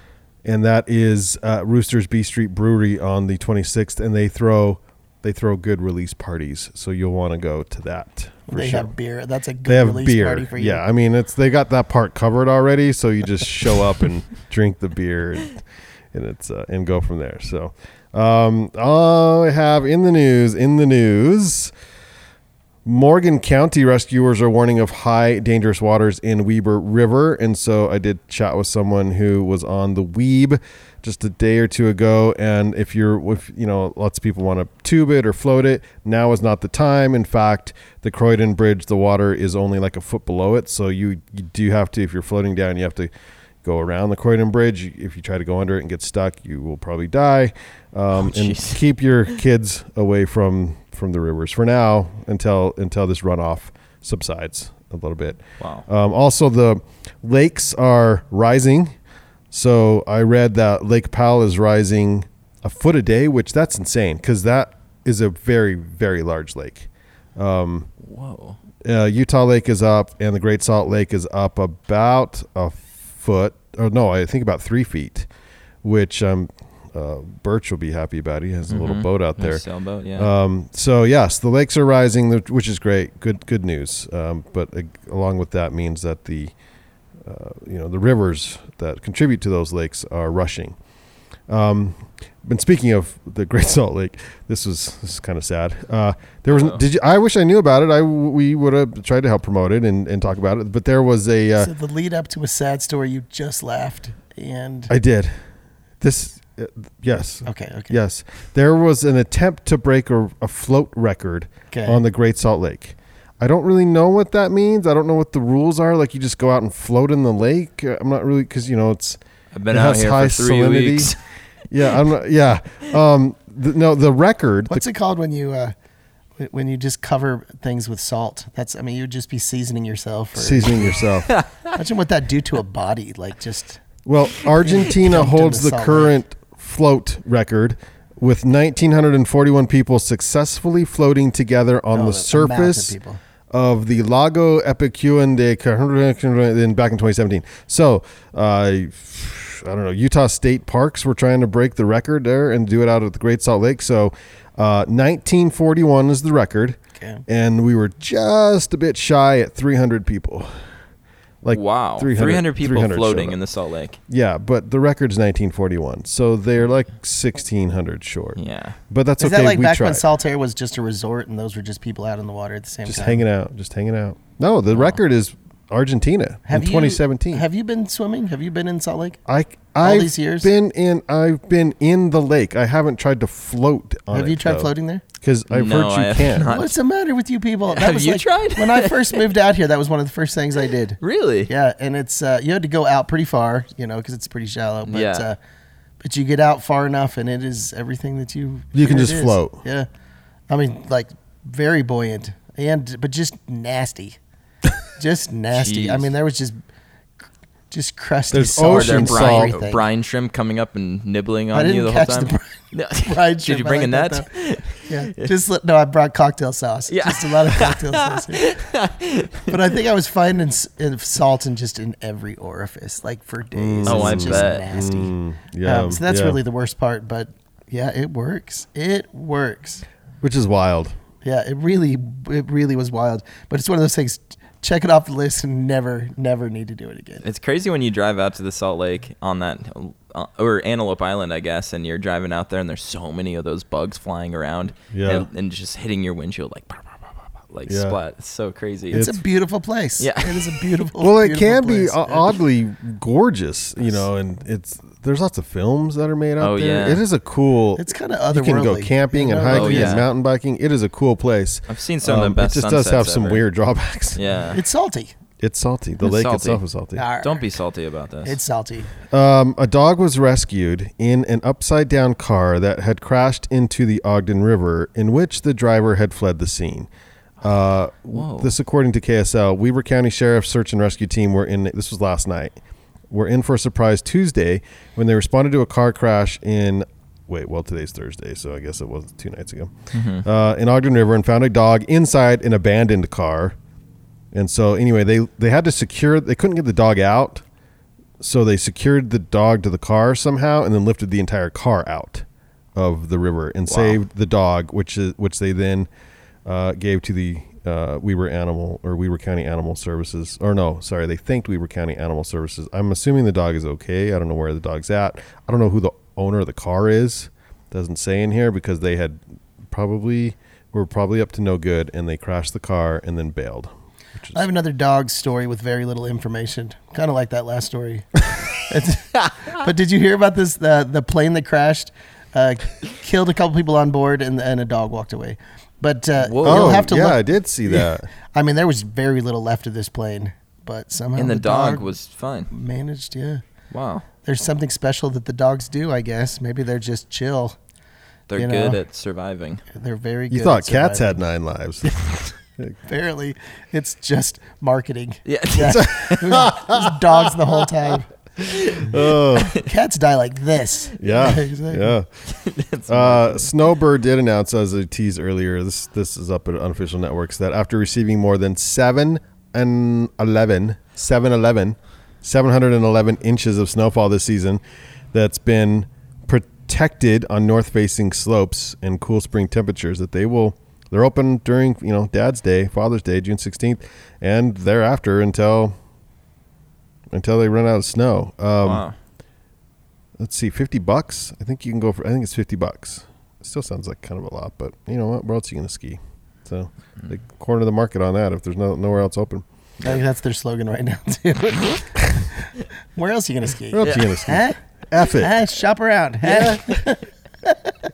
and that is uh, Roosters B Street Brewery on the 26th, and they throw they throw good release parties. So you'll want to go to that. For they sure have beer. That's a good they have release beer. party for you. Yeah, I mean it's they got that part covered already, so you just show up and drink the beer and, and it's uh, and go from there. So um I have in the news in the news Morgan County rescuers are warning of high dangerous waters in Weber River. And so I did chat with someone who was on the Weeb just a day or two ago. And if you're, if, you know, lots of people want to tube it or float it, now is not the time. In fact, the Croydon Bridge, the water is only like a foot below it. So you, you do have to, if you're floating down, you have to go around the Croydon Bridge. If you try to go under it and get stuck, you will probably die. Um, and jeez. keep your kids away from from the rivers for now until until this runoff subsides a little bit. Wow. Um, also, the lakes are rising. So I read that Lake Powell is rising a foot a day, which that's insane because that is a very very large lake Whoa. uh, Utah Lake is up, and the Great Salt Lake is up about a foot, or no, I think about three feet, which um, uh, Birch will be happy about. He has a little boat out Nice there. sailboat. Yeah. Um, so yes, the lakes are rising, th- which is great. Good, good news. Um, but uh, along with that means that the uh, you know the rivers that contribute to those lakes are rushing. Um, and speaking of the Great Salt Lake, this was this is kind of sad. Uh, there was Uh-oh. did you, I wish I knew about it. I we would have tried to help promote it and, and talk about it. But there was a uh, So the lead up to a sad story you just laughed and I did this uh, yes okay okay Yes, there was an attempt to break a, a float record Okay. on the Great Salt Lake. I don't really know what that means. I don't know what the rules are. Like you just go out and float in the lake. Uh, I'm not really because you know it's I've been it out has here high for three salinity. weeks. yeah. I'm not, yeah. Um, th- no, the record. the- What's it called when you uh, wh- when you just cover things with salt? That's I mean you'd just be seasoning yourself. Or, seasoning yourself. imagine what that do to a body. Like just Well, Argentina Dumped holds in the the Salt current float record with 1,941 people successfully floating together on Oh, the that's a mountain of surface people. of the Lago Epicuan de Carrera in back in 2017. So, uh, I don't know, Utah State Parks were trying to break the record there and do it out at the Great Salt Lake. So, uh, 1941 is the record. Okay. And we were just a bit shy at 300 people. Like wow. 300, people 300 showed floating up. in the Salt Lake. Yeah, but the record's 1941, so they're like 1600 short. Yeah. but that's is okay. that like we back tried. when Saltaire was just a resort and those were just people out in the water at the same just time? hanging out, just hanging out. No, the record is Argentina Oh. Have in you- 2017. Have you been swimming? Have you been in Salt Lake? I all I've these years? been in I've been in the lake. I haven't tried to float on Have you tried floating there? Because I've No, heard you I have can. not. What's the matter with you people? That Have was you like- tried? when I first moved out here, that was one of the first things I did. Really? Yeah, and it's uh, you had to go out pretty far, you know, because it's pretty shallow. But Yeah. uh, but you get out far enough, and it is everything that you You can hear it just is. float. Yeah, I mean, like very buoyant and but just nasty, just nasty. I Jeez. mean, there was just just crusty. There's salt Are there Ocean and salt. brine, everything. brine shrimp coming up and nibbling I on you didn't the catch whole time? the brine- No. Brine Did shrimp. you I bring a like net? that, Yeah, just let- no. I brought cocktail sauce. Yeah. just a lot of cocktail sauce. Here. But I think I was finding s- uh, salt in just in every orifice, like for days. Oh, It's I just bet. Nasty. Yeah. Um, so that's yeah. really the worst part. But yeah, it works. It works. which is wild. Yeah, it really, it really was wild. But it's one of those things. Check it off the list and never, never need to do it again. It's crazy when you drive out to the Salt Lake on that, uh, or Antelope Island, I guess, and you're driving out there and there's so many of those bugs flying around Yeah. and, and just hitting your windshield like, pow, pow, pow, pow, pow, like Yeah. splat. It's so crazy. It's, a beautiful place. Yeah. it is a beautiful. Well, it beautiful can be place. o- oddly gorgeous, you know, and it's there's lots of films that are made out Oh, there. yeah. It is a cool. It's kinda You can go otherworldly, camping you and know? hiking Oh, and yeah. mountain biking. It is a cool place. Um, I've seen some of the best It just does have sunsets some ever. weird drawbacks. yeah. It's salty. It's salty. The It's lake salty. itself is salty. Don't be salty about this. It's salty. Um, a dog was rescued in an upside down car that had crashed into the Ogden River, in which the driver had fled the scene. Uh, Whoa. This, according to KSL, Weber County Sheriff's Search and Rescue Team were in. This was last night. Were in for a surprise Tuesday when they responded to a car crash in. Wait, well, today's Thursday, so I guess it was two nights ago. Uh, in Ogden River, and found a dog inside an abandoned car. And so, anyway, they they had to secure. They couldn't get the dog out, so they secured the dog to the car somehow, and then lifted the entire car out of the river and saved the dog, which is which they then uh, gave to the uh, Weber Animal or Weber County Animal Services. Or no, sorry, they thanked Weber County Animal Services. I'm assuming the dog is okay. I don't know where the dog's at. I don't know who the owner of the car is. Doesn't say in here because they had probably were probably up to no good, and they crashed the car and then bailed. Which is I have another dog story with very little information, kind of like that last story. It's- but did you hear about this? The the plane that crashed uh, killed a couple people on board, and and a dog walked away. But uh, Whoa. you'll Oh, have to yeah, I look. did see that. I mean, there was very little left of this plane, but somehow and the, dog, was fine. managed. Yeah, Wow. there's something special that the dogs do. I guess maybe they're just chill. They're You good know. at surviving. They're very. You good thought at cats surviving. had nine lives. Apparently, it's just marketing. Yeah. It was, it was dogs the whole time. Cats die like this. Oh. Yeah, Exactly. yeah. Uh, Snowbird did announce, as a tease earlier, this this is up at unofficial networks, that after receiving more than seven and 11, 711, 711 inches of snowfall this season, that's been protected on north facing slopes and cool spring temperatures, that they will they're open during you know Dad's Day, Father's Day, June sixteenth, and thereafter until until they run out of snow. Um, wow. let's see, fifty bucks. I think you can go for. I think it's fifty bucks. It still sounds like kind of a lot, but you know what? Where else are you gonna ski? So they corner the market on that. If there's no, nowhere else open, I think that's their slogan right now too. Where else are you gonna ski? where else are you gonna ski? Huh? F it. Huh? Shop around. Huh?